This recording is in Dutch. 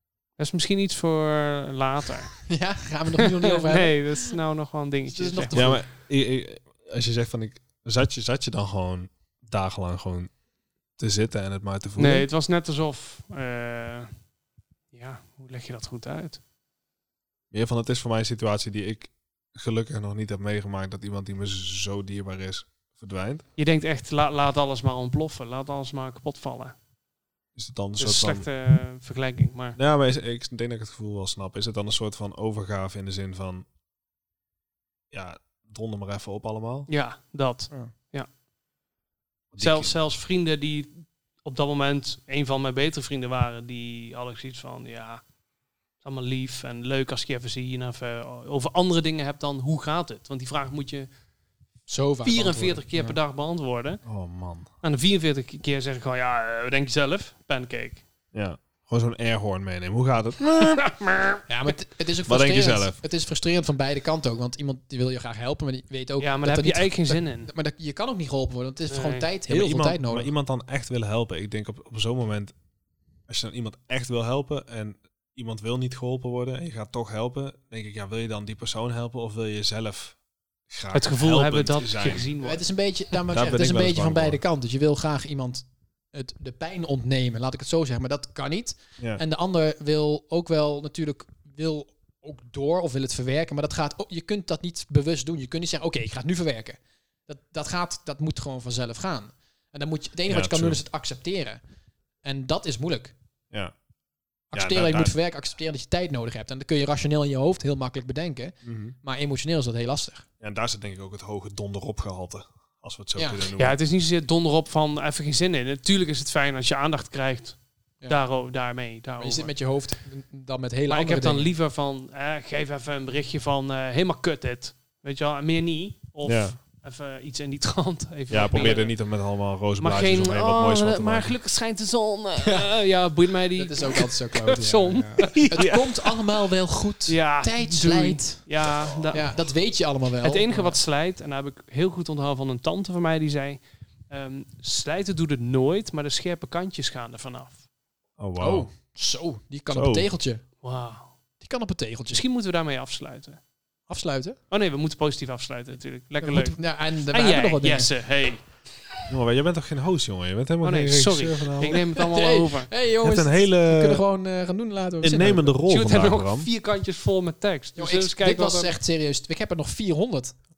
Dat is misschien iets voor eh, later. Ja, gaan we nog niet, nog niet over hebben. nee, dat is nou nog wel een dingetje. Dus het is nog zeg. te Ja, vroeg. maar i- i- als je zegt van ik zat je, zat je dan gewoon dagenlang gewoon te zitten en het maar te voelen. Nee, het was net alsof... eh, ja, hoe leg je dat goed uit? Meer van het is voor mij een situatie die ik gelukkig nog niet heb meegemaakt dat iemand die me zo dierbaar is verdwijnt. Je denkt echt, la- laat alles maar ontploffen. Laat alles maar kapot vallen. Is het dan een Dat is een soort van slechte eh, vergelijking, maar... Nou, ja, maar is- ik denk dat ik het gevoel wel snap. Is het dan een soort van overgave in de zin van... Ja, donder maar even op allemaal. Ja, dat. Die- Zelfs, zelfs vrienden die op dat moment een van mijn betere vrienden waren, die hadden zoiets van, ja, het is allemaal lief en leuk als ik je even zie en even over andere dingen hebt dan hoe gaat het? Want die vraag moet je Zo vaak 44 antwoorden. keer Ja. per dag beantwoorden. Oh man. En de 44 keer zeg ik gewoon, ja, eh, wat denk je zelf? Pancake. Ja, gewoon zo'n airhorn meenemen. Hoe gaat het? Ja, maar het, het is ook Wat denk je frustrerend. zelf? Het is frustrerend van beide kanten ook. Want iemand die wil je graag helpen, maar die weet ook ja, maar dat daar er heb je niet... eigenlijk geen zin in. dat- Maar dat, je kan ook niet geholpen worden. want het is Nee. gewoon tijd, Ja, heel maar veel iemand, tijd nodig. Maar iemand dan echt willen helpen. Ik denk op, op zo'n moment... Als je dan iemand echt wil helpen en iemand wil niet geholpen worden... en je gaat toch helpen, denk ik... Ja, wil je dan die persoon helpen of wil je zelf graag Het gevoel hebben helpend dat je zijn? gezien Maar wordt. het is een beetje, daarom wou ik Daar zeggen, ben het is ik een wel beetje eens van bang beide kanten. Dus je wil graag iemand het, de pijn ontnemen, laat ik het zo zeggen. Maar dat kan niet. Ja. En de ander wil ook wel natuurlijk wil ook door of wil het verwerken. Maar dat gaat, ook- je kunt dat niet bewust doen. Je kunt niet zeggen, oké, ik ga het nu verwerken. Dat, dat, gaat, dat moet gewoon vanzelf gaan. En dan moet je, het enige Ja, wat je kan true. doen is het accepteren. En dat is moeilijk. ja. nou, Accepteren dat je moet daar- daar- verwerken, accepteren dat je tijd nodig hebt. En dat kun je rationeel in je hoofd heel makkelijk bedenken. Mhm. Maar emotioneel is dat heel lastig. Ja, en daar zit denk ik ook het hoge donderopgehalte. Als we het zo Ja. kunnen noemen. Ja, het is niet zozeer donderop van even geen zin in. Natuurlijk is het fijn als je aandacht krijgt Ja. daaro- daarmee. Daarover. Maar je zit met je hoofd dan met hele Maar ik andere heb dan dingen. liever van, eh, geef even een berichtje van eh, helemaal kut dit. Weet je wel, en meer niet. Of Ja. even iets in die trant. Even Ja, probeer er wegnemen. niet om met allemaal Maar rozenblaadjes geen, omheen wat oh, moois van te maar maken. gelukkig schijnt de zon. eh, eh, ja, boeit mij die. Dat is ook altijd zo kloot. ja. Kutson. Het komt allemaal wel goed. Ja, Tijd doei. slijt. Ja, da- Ja, dat weet je allemaal wel. Nou, het enige wat slijt, en daar heb ik heel goed onthouden van een tante van mij, die zei, ehm, slijten doet het nooit, maar de scherpe kantjes gaan er vanaf. Oh, Oh, wauw. zo. Die kan op Zo. een tegeltje. Wauw. Die kan op een tegeltje. Misschien moeten we daarmee afsluiten. Afsluiten. Oh nee, we moeten positief afsluiten natuurlijk. Lekker We leuk. Ah, moeten- Ja, en we En hebben nog jij, wat dingen. Jesse, hey. Jongen, maar jij bent toch geen host, jongen? Je bent helemaal Oh nee, geen regisseur sorry. vanavond. Ik neem het allemaal Nee. over. hey, Je jongens, hebt een we kunnen hele gewoon eh, gaan doen laten. we zin hebben. innemende rol Sjoerd heeft vandaag, nog Bram. vierkantjes vol met tekst. Jongen, Dus ik- eens dit kijken wat was er- echt serieus. Ik heb er nog 400.